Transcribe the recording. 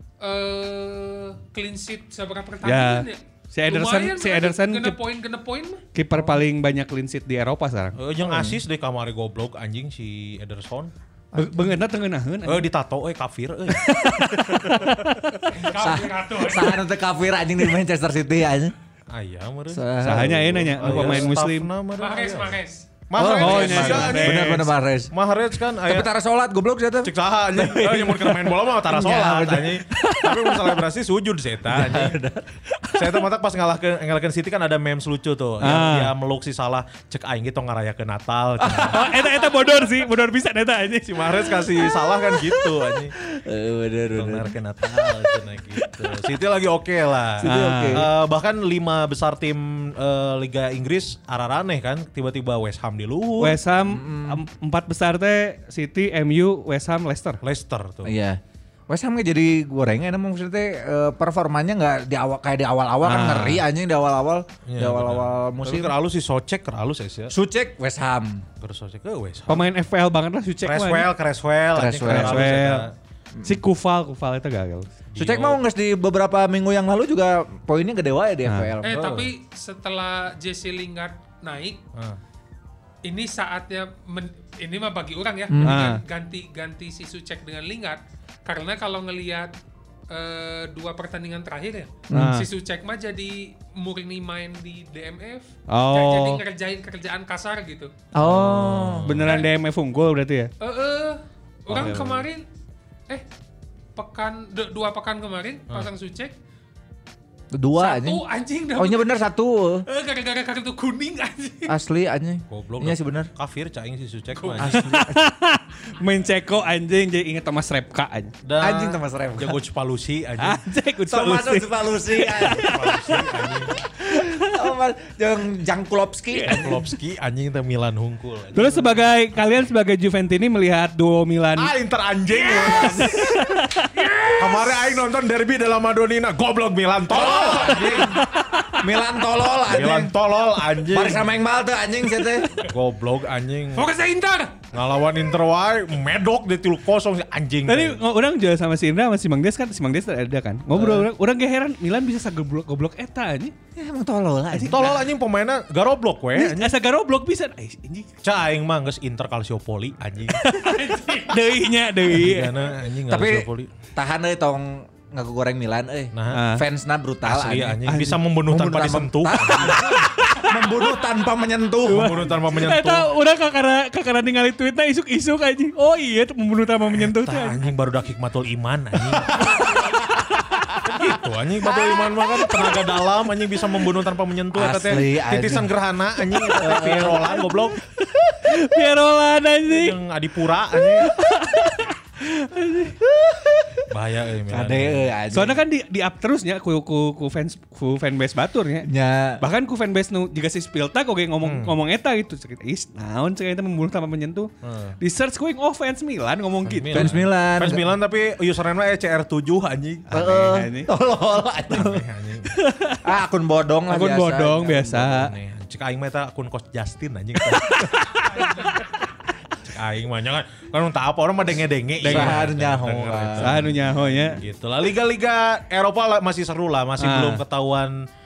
eh clean sheet Ya. seberapa pertandingan ya. Si Ederson- Lumayan, si makanya Ederson kena ke- poin kena poin mah. Kiper paling banyak clean sheet di Eropa sekarang. Eh, jeung asis deh kamari goblok anjing si Ederson. Be- Beungeutna teu ngeunaheun. Eh ditato eh kafir eh. Saha nu teu kafir anjing di Manchester City anjing. Aya Ah, iya, meureun. Saha. Sahanya ya nanya Aya, pemain staffna muslim. meureun, Mahrez aya. Mahrez. Mahrez. Oh, Oh, iya, iya. Benar benar Mahrez. Mahrez kan Tapi aya tara sholat goblok sih eta. cek saha anjing. Eh, yang mau kena main bola mah tara Ya, sholat bener. anjing. Tapi mau selebrasi sujud si eta anjing. Saya tuh matak pas ngalahkeun ngalahkeun City kan ada memes lucu tuh. Yang Ah. dia meluk si salah cek aing gitu ngarayakeun Natal. cenah. Oh, eta eta bodor sih, bodor bisa eta anjing. Si Mahrez kasih salah kan gitu anjing. Eh, bener bener. Benar kena Natal cenah gitu. City lagi oke lah. City oke. Eh, bahkan lima besar tim eh, Liga Inggris araraneh kan tiba-tiba West Ham di luhur. West Ham em- empat besar teh City, MU, West Ham, Leicester. Leicester tuh. Iya. West Ham nggak jadi gorengan emang maksudnya eh, performanya nggak di awal kayak di awal-awal kan Nah. ngeri anjing di awal-awal Iya, di awal-awal benar. musim. Tapi keralus si Socek keralus ya sih. Sucek West Ham. Terus Socek ke West Ham. Pemain FPL banget lah Sucek mah, Creswell, anjing. Creswell, anjing, Creswell. keralus Creswell. eta. Si Kufal, Kufal itu gagal. Sucek mau nggak di beberapa minggu yang lalu juga poinnya gede wae Nah. di FPL. Eh tapi setelah Jesse Lingard naik Ah. ini saatnya men- ini mah bagi orang ya Ah. mendingan ganti ganti si Sucek dengan Lingard karena kalau ngelihat eh, dua pertandingan terakhir ya Ah. si Sucek mah jadi murni main di DMF Oh. Kayak jadi ngerjain kerjaan kasar gitu Oh. Beneran DMF unggul berarti ya? eh eh, orang kemarin eh pekan de- dua pekan kemarin pasang Sucek Dua anjing. satu anjing Oh dapat iya bener satu. eh, gara-gara kartu kuning anjing Asli anjing. Goblok. Iya dah. sih bener. Kafir caing si Sucek mah. anjing. Main Ceko anjing jadi inget Thomas Repka anjing. Dan Anjing Thomas Rev. Jago Cepalusi anjing. Anjing udah Thomas lusi. Valusi anjing. Thomas Jang Jangkulowski. Iya. Klopski anjing teh Milan hungkul. anjing. Terus sebagai kalian sebagai Juventini melihat duo Milan Ah Inter anjing. Kemarin aing nonton derby dalam Madonina, goblok Milan tolol. anjing. Milan tolol Milan anjing. tolol anjing. Baris sama yang tuh anjing sih teh. Goblok anjing. fokusnya Inter Ngalawan Inter wae medok di 3-0 si anjing. Tadi ngo- orang juga sama si Indra sama si Mang Des kan, si Mang Des ada kan. Ngobrol orang, orang gak heran Milan bisa segoblok goblok eta anjing. Ya emang tolol anjing. tolol anjing pemainnya garoblok we. Ini asa garoblok bisa. Eh, ini Cah aing mah geus Inter Calciopoli anjing. Iya. deui-nya deui. Gana anjing Tapi Calciopoli. tahan euy tong ngaku goreng Milan euy. Nah. Fansna brutal Asli anjing Anjing. bisa membunuh tanpa tanpa- disentuh. Membunuh tanpa menyentuh. membunuh tanpa menyentuh. Eta orang kakara kakara ningali tweetnya isuk-isuk anjing. Oh iya tuh membunuh tanpa menyentuh Tah, tuh. anjing baru dak hikmatul iman anjing. Kan gitu anjing hikmatul iman mah kan tenaga dalam anjing bisa membunuh tanpa menyentuh eta teh. Asli, anjing. Titisan gerhana anjing eta teh Pierolan goblok Pierolan Ya, anjing. jeung Adipura anjing. Bahaya eh, euy Milan. Kade euy anjing. Soalnya kan di di up terusnya ku ku ku fans ku fanbase baturnya. nya Bahkan ku fanbase nu jika si Spilta kok kayak ngomong ngomong eta gitu. Cek eta, Is naon cek eta membunuh tanpa menyentuh. Di search ku yang, oh fans Milan ngomong gitu. fans Milan. Fans Milan tapi E username nya CR7 anjing. Heeh. anjing. Tolol anjing. Aneh, anjing. Ah akun bodong lah Akun biasa. bodong biasa. Aneh. Cek aing mah eta akun coach Justin anjing. Cek aing mah nya kan kan entah apa orang mah denge-denge. Iya, Saharnya ho. Saha nu nyaho nya. gitu lah liga-liga Eropa lah masih seru lah masih Ah. belum ketahuan